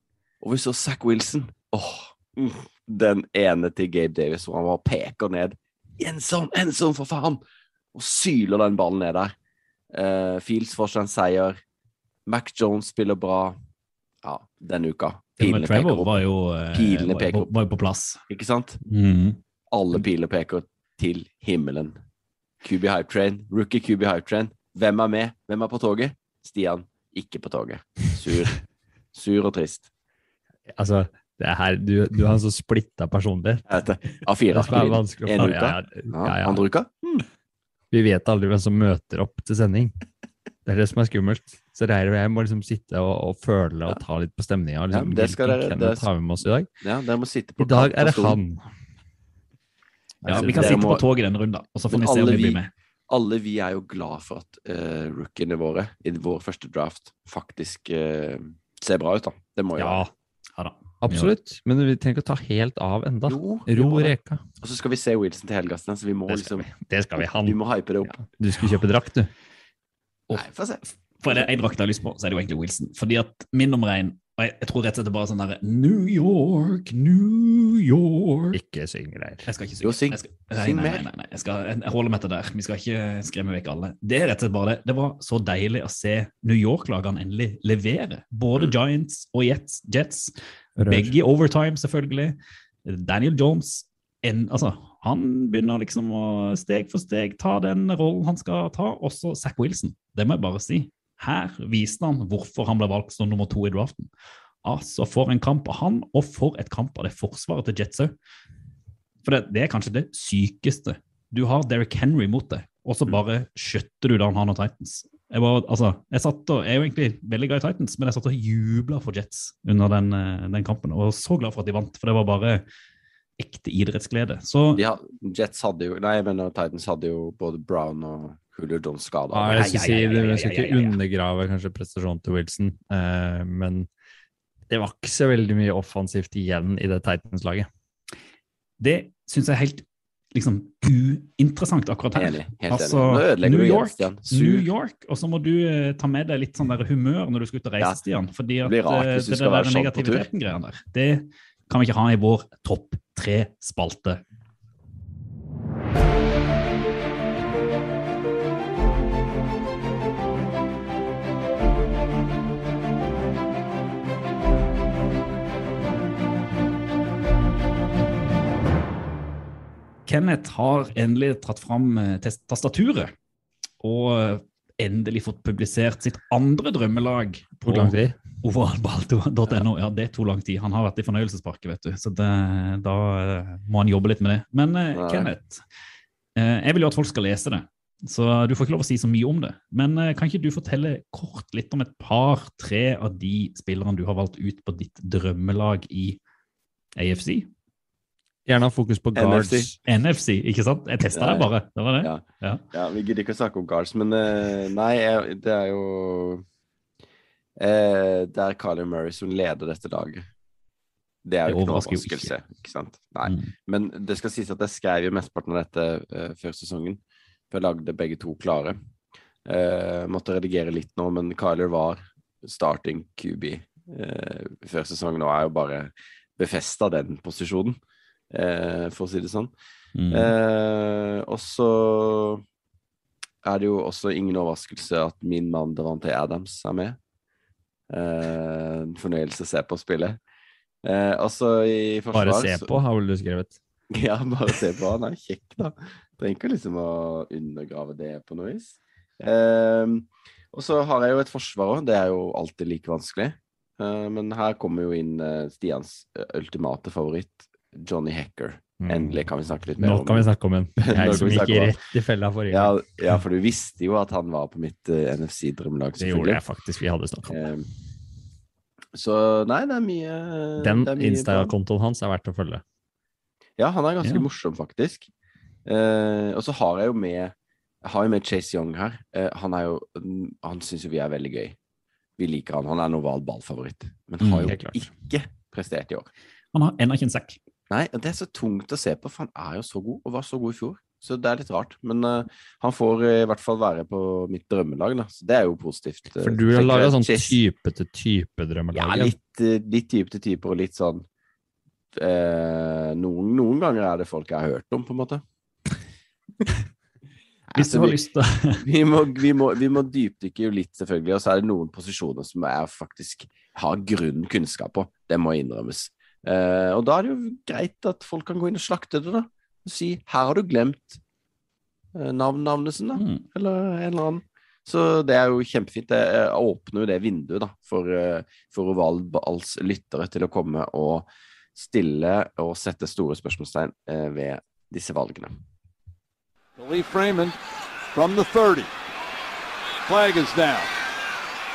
Og vi så Zack Wilson. Åh, mm, den ene til Gabe Davis hvor han bare peker ned. Ensom, ensom, for faen! Og syler den ballen ned der. Uh, Fields får seg en seier. Mac Jones spiller bra. Ja, denne uka. Pilene peker opp. var jo, eh, Pilene peker opp. var jo på plass. Ikke sant? Mm. Alle piler peker til himmelen. QB Hype Train. Rookie QB Hype Train. Hvem er med? Hvem er på toget? Stian. Ikke på toget. Sur. Sur og trist. Altså, det er her, du, du har en så splitta personlighet. Jeg vet det. A4 Det er vanskelig å En uke. ja, Ja, ja, ja. Andre uka? Vi vet aldri hvem som møter opp til sending. Det er det som er skummelt. Så Reir og jeg må liksom sitte og, og føle og ta litt på stemninga. Liksom, Ja, det skal dere- det- har med oss i dag? Ja, dere må sitte på I dag er det han. Ja, Altså, vi kan sitte må- på toget denne runden, og så får vi se om alle vi blir med. Alle vi er jo glad for at uh, rookiene våre i vår første draft faktisk uh, ser bra ut, da. Det må jo Ja. Ja da. absolutt. Men vi trenger ikke å ta helt av enda. Jo, Ro reka. Og så skal vi se Wilson til helga, så vi må Det skal liksom vi. Det skal vi. Han. Vi må hype det opp. Du skulle kjøpe drakt, du. Nei, få se. For er det jeg har lyst på, så er det jo egentlig Wilson. Fordi at min nummer én og jeg, jeg tror rett og slett det er bare sånn derre New York, New York Ikke syng, der. Jeg skal ikke synge. Jo, syng. Jeg skal, nei, Syng nei, mer. nei, nei, nei. Jeg, skal, jeg holder meg til der. Vi skal ikke skremme vekk alle. Det er rett og slett bare det. Det var så deilig å se New York-lagene endelig levere. Både Mm. Giants og Jets. Jets begge i overtime, selvfølgelig. Daniel Jones en, altså, han begynner liksom å steg for steg ta den rollen han skal ta. Også Zack Wilson. Det må jeg bare si. Her viste han hvorfor han ble valgt som nummer to i draften. Altså, For en kamp av han, og for et kamp av det forsvaret til Jets òg. For det, det er kanskje det sykeste. Du har Derrick Henry mot deg, og så bare skjøtter du da han har Titans. Jeg, var, altså, jeg, satt og, jeg er jo egentlig veldig glad i Titans, men jeg satt og jubla for Jets under den, eh, den, kampen. Og var så glad for at de vant, for det var bare ekte idrettsglede. Så ja, Jets hadde jo Nei, jeg mener Titans hadde jo både Brown og Julio Jones skada. Ja, jeg skal si, du skal ikke undergrave kanskje prestasjonen til Wilson, eh, men det var ikke så veldig mye offensivt igjen i det Titans-laget. Det syns jeg er helt liksom uinteressant akkurat her. Enig, helt altså, enig. New York, New York, og så må du uh, ta med deg litt sånn der humør når du skal ut og reise, Ja. Stian. Fordi at Det blir rart uh, hvis du det skal der være sånn på der, det kan vi ikke ha i vår topp tre-spalte. Kenneth har endelig tatt fram eh, tastaturet og endelig fått publisert sitt andre drømmelag Hvor lang tid? Ovalball.no. Ja, det tok lang tid. Han har vært i fornøyelsesparket, vet du. Så det, da eh, må han jobbe litt med det. Men Nei. Kenneth, eh, jeg vil jo at folk skal lese det. Så du får ikke lov å si så mye om det. Men kan ikke du fortelle kort litt om et par-tre av de spillerne du har valgt ut på ditt drømmelag i AFC? Gjerne ha fokus på guards. NFC. NFC, ikke sant? Jeg testa Ja, det bare. Det var det. Ja. Ja. Ja, vi gidder ikke å snakke om guards, men nei, det er jo eh, Det er Carly Murray som leder dette laget. Det er Det jo ikke noe overraskelse, ikke sant? Nei. Mm. Men det skal sies at jeg skrev jo mesteparten av dette uh, før sesongen. For jeg lagde begge to klare. Uh, måtte redigere litt nå, men Kyler var starting QB uh, før sesongen og er jo bare befesta den posisjonen, uh, for å si det sånn. Mm. Eh, og så er det jo også ingen overraskelse at min mann Davante Adams er med. Eh, en fornøyelse å se på spillet. Eh, altså i forsvar Bare se på, har vel du skrevet. Ja, bare se på han. Han er kjekk, da. Trenger ikke liksom å undergrave det på noe vis. Eh, og så har jeg jo et forsvar òg. Det er jo alltid like vanskelig. Eh, men her kommer jo inn eh, Stians eh, ultimate favoritt, Johnny Hacker. Mm. Endelig kan vi snakke litt mer Nå om kan vi snakke om en. Jeg som gikk rett i fella forrige Ja, gang. ja, for du visste jo at han var på mitt uh, NFC-drømmelag, Det gjorde jeg faktisk. Vi hadde snakka om det. Eh, så nei, det er mye Den. Insta-kontoen hans er verdt å følge. Ja, han er ganske Ja. morsom, faktisk. Uh, og så har jeg jo med Jeg har jo med Chase Young her. Eh, han er jo Han syns jo vi er veldig gøy. Vi liker han. Han er en oval ballfavoritt, men Mm, har jo ikke prestert i år. Han har ennå ikke en sekk. Nei, og det er så tungt å se på, for han er jo så god, og var så god i fjor. Så det er litt rart. Men uh, han får eh, i hvert fall være på mitt drømmelag, da. Så det er jo positivt. eh, For du har laga sånn type til type Ja, litt, litt type til type, og litt sånn noen, noen ganger er det folk jeg har hørt om, på en måte. Hvis du Altså, har lyst til vi må, vi, må, vi må dypdykke jo litt, selvfølgelig, og så er det noen posisjoner som jeg faktisk har grunn kunnskap på. Det må innrømmes. Eh, og da er det jo greit at folk kan gå inn og slakte det, da. Og si her har du glemt eh, navn Navnesen, da. Mm. Eller en eller annen. Så det er jo kjempefint. Det eh, åpner jo det vinduet da, for, eh, for Ovalballs lyttere til å komme og stille og sette store spørsmålstegn eh, ved disse valgene. Lee Freeman from the 30. Flag is down.